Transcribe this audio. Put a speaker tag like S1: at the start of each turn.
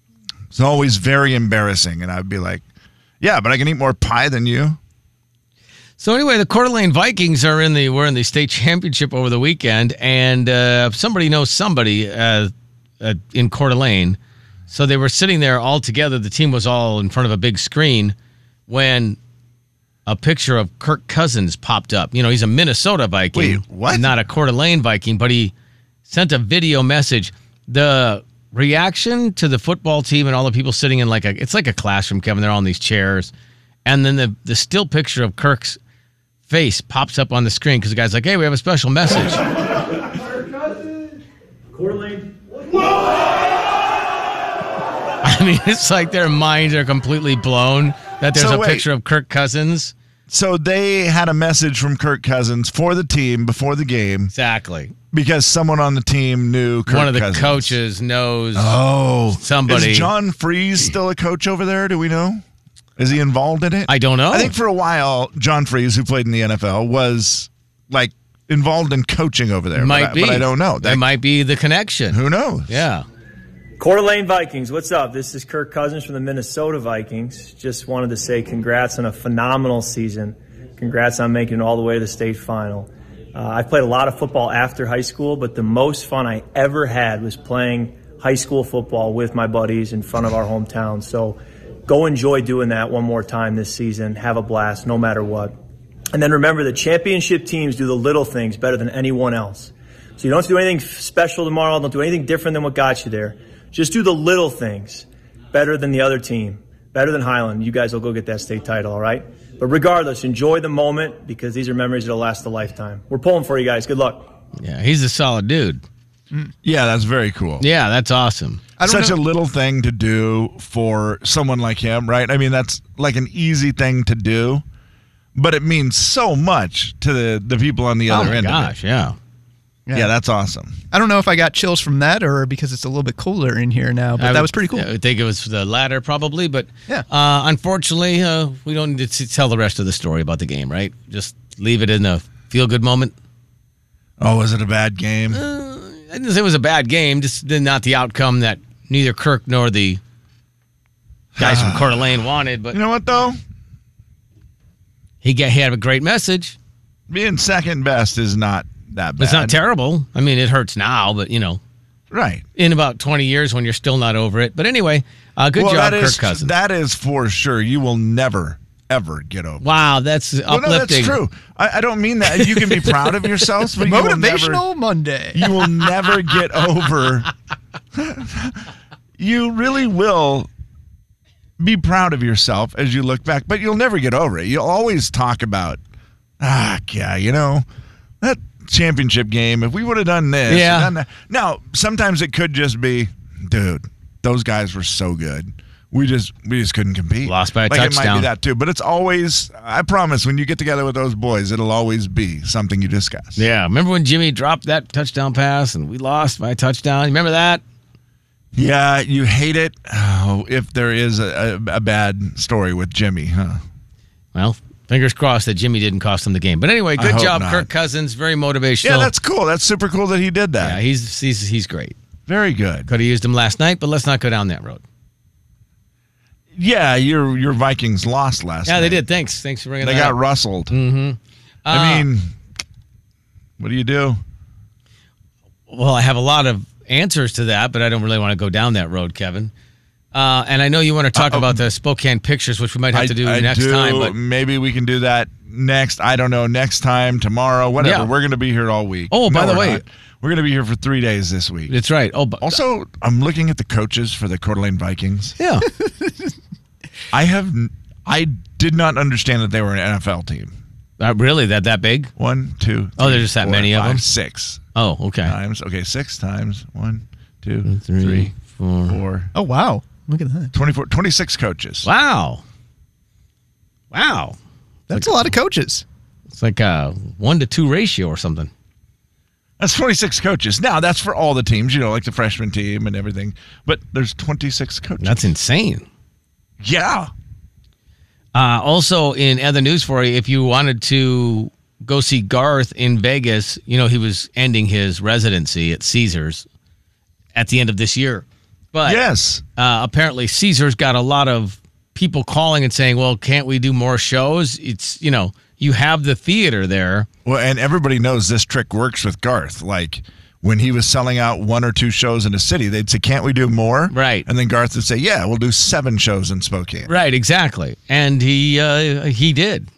S1: it's always very embarrassing. And I'd be like, yeah, but I can eat more pie than you.
S2: So anyway, the Coeur d'Alene Vikings are in the were in the state championship over the weekend, and uh, somebody knows somebody uh, uh, in Coeur d'Alene. So they were sitting there all together. The team was all in front of a big screen when a picture of Kirk Cousins popped up. You know, he's a Minnesota Viking,
S1: Wait, what?
S2: Not a Coeur d'Alene Viking, but he sent a video message. The reaction to the football team and all the people sitting in like a it's like a classroom, Kevin. They're all in these chairs, and then the the still picture of Kirk's face pops up on the screen because the guy's like, "Hey, we have a special message." I mean, it's like their minds are completely blown that there's
S1: So
S2: a
S1: wait.
S2: picture of Kirk Cousins.
S1: So they had a message from Kirk Cousins for the team before the game
S2: Exactly.
S1: because someone on the team knew Kirk
S2: One of the
S1: Cousins.
S2: coaches knows.
S1: Oh,
S2: Somebody-
S1: Is John Freeze still a coach over there? Do we know? Is he involved in it?
S2: I don't know.
S1: I think for a while, John Freeze, who played in the NFL, was like involved in coaching over there.
S2: might
S1: but I,
S2: be.
S1: but I don't know.
S2: That
S1: That,
S2: might be the connection.
S1: who knows?
S2: Yeah.
S3: Coeur d'Alene Vikings, what's up? This is Kirk Cousins from the Minnesota Vikings. Just wanted to say congrats on a phenomenal season. Congrats on making it all the way to the state final. Uh, I played a lot of football after high school, but the most fun I ever had was playing high school football with my buddies in front of our hometown. So go enjoy doing that one more time this season. Have a blast no matter what. And then remember the championship teams do the little things better than anyone else. So you don't have to do anything special tomorrow. Don't do anything different than what got you there. Just do the little things better than the other team, better than Highland. You guys will go get that state title, all right? But regardless, enjoy the moment because these are memories that'll last a lifetime. We're pulling for you guys. Good luck.
S2: Yeah. He's a solid dude.
S1: Yeah, that's very cool.
S2: Yeah, that's awesome. I don't
S1: Such
S2: know-
S1: a little thing to do for someone like him, right? I mean, that's like an easy thing to do, but it means so much to the, the people on the
S2: Oh
S1: other
S2: my
S1: end.
S2: gosh, yeah.
S1: yeah.
S4: Yeah.
S1: Yeah, that's awesome.
S4: I don't know if I got chills from that or because it's a little bit cooler in here now,
S2: I
S4: but that
S2: would-
S4: was pretty cool.
S2: I would think it was the latter, probably. But yeah. uh, unfortunately, uh, we don't need to tell the rest of the story about the game, right? Just leave it in a feel good moment.
S1: Oh, was it a bad game?
S2: I didn't say it was a bad game, just then not the outcome that neither Kirk nor the guys from Coeur d'Alene wanted. But
S1: you know what, though?
S2: He, got, he had a great message.
S1: Being second best is not that bad.
S2: It's not terrible. I mean, it hurts now, but you know,
S1: Right.
S2: in about 20 years when you're still not over it. But anyway, uh, good
S1: well,
S2: job,
S1: that
S2: Kirk
S1: is-
S2: Cousins.
S1: That is for sure. You will never, ever get over.
S2: wow, that's
S1: Well, no, that's
S2: uplifting.
S1: true. I, I don't mean that. You can be proud of yourselves, but
S4: Motivational
S1: You will never,
S4: Monday.
S1: you will never get over. you really will be proud of yourself as you look back, but you'll never get over it. You'll always talk about, ah, yeah, you know, that championship game. If we would have done this,
S2: Yeah.
S1: done that. Now, sometimes it could just be, dude, those guys were so good. We just we just couldn't compete.
S2: Lost by a
S1: like it might be
S2: touchdown.
S1: that too, but it's always. I promise, when you get together with those boys, it'll always be something you discuss.
S2: Yeah, remember when Jimmy dropped that touchdown pass and we lost by a touchdown? You Remember that?
S1: Yeah, you hate it. Oh, if there is a, a, a bad story with Jimmy, huh?
S2: Well, fingers crossed that Jimmy didn't cost him the game. But anyway,
S1: I
S2: good
S1: hope
S2: job,
S1: not.
S2: Kirk Cousins. Very motivational.
S1: Yeah, that's cool. That's super cool that he did that.
S2: Yeah, he's he's he's great.
S1: Very good.
S2: Could have used him last night, but let's not go down that road.
S1: Yeah, your your Vikings lost last.
S2: yeah,
S1: night.
S2: they did. Thanks, thanks for bringing
S1: They
S2: that.
S1: got
S2: up.
S1: rustled.
S2: Mhm.
S1: I mean, what do you do?
S2: Well, I have a lot of answers to that, but I don't really want to go down that road, Kevin. Uh, and I know you want to talk about the Spokane pictures, which we might have to do
S1: I
S2: next
S1: do.
S2: time. But
S1: maybe we can do that next. I don't know. Next time, tomorrow,
S2: Yeah.
S1: whatever. We're going to be here all week.
S2: Oh, by the
S1: we're
S2: way-
S1: not. we're going to be here for three days this week.
S2: that's right. Oh, but
S1: Also, I'm looking at the coaches for the Coeur d'Alene Vikings.
S2: yeah.
S1: I have, n- I did not understand that they were an NFL team.
S2: Uh, really, that that big?
S1: One, two.
S2: Oh,
S1: three,
S2: there's just that
S1: four,
S2: many of
S1: five,
S2: them?
S1: Six
S2: Oh, okay.
S1: times. Okay, six times. One, two,
S2: Three,
S1: three,
S2: four.
S1: four.
S4: Oh, wow. Look at that.
S1: 24, 26 coaches.
S2: Wow. Wow.
S4: That's a lot of coaches.
S2: It's like a one to two ratio or something.
S1: That's 26 coaches. Now, that's for all the teams, you know, like the freshman team and everything. But there's 26 coaches.
S2: That's insane.
S1: yeah.
S2: Uh, also, in other news for you, if you wanted to go see Garth in Vegas, you know, he was ending his residency at Caesars at the end of this year. But
S1: yes.
S2: uh, apparently, Caesars got a lot of people calling and saying, well, can't we do more shows? It's, you know, you have the theater there.
S1: Well, and everybody knows this trick works with Garth. Like when he was selling out one or two shows in a city, they'd say, Can't we do more?
S2: Right.
S1: And then Garth would say, Yeah, we'll do seven shows in Spokane.
S2: Right, exactly. And he uh, he did.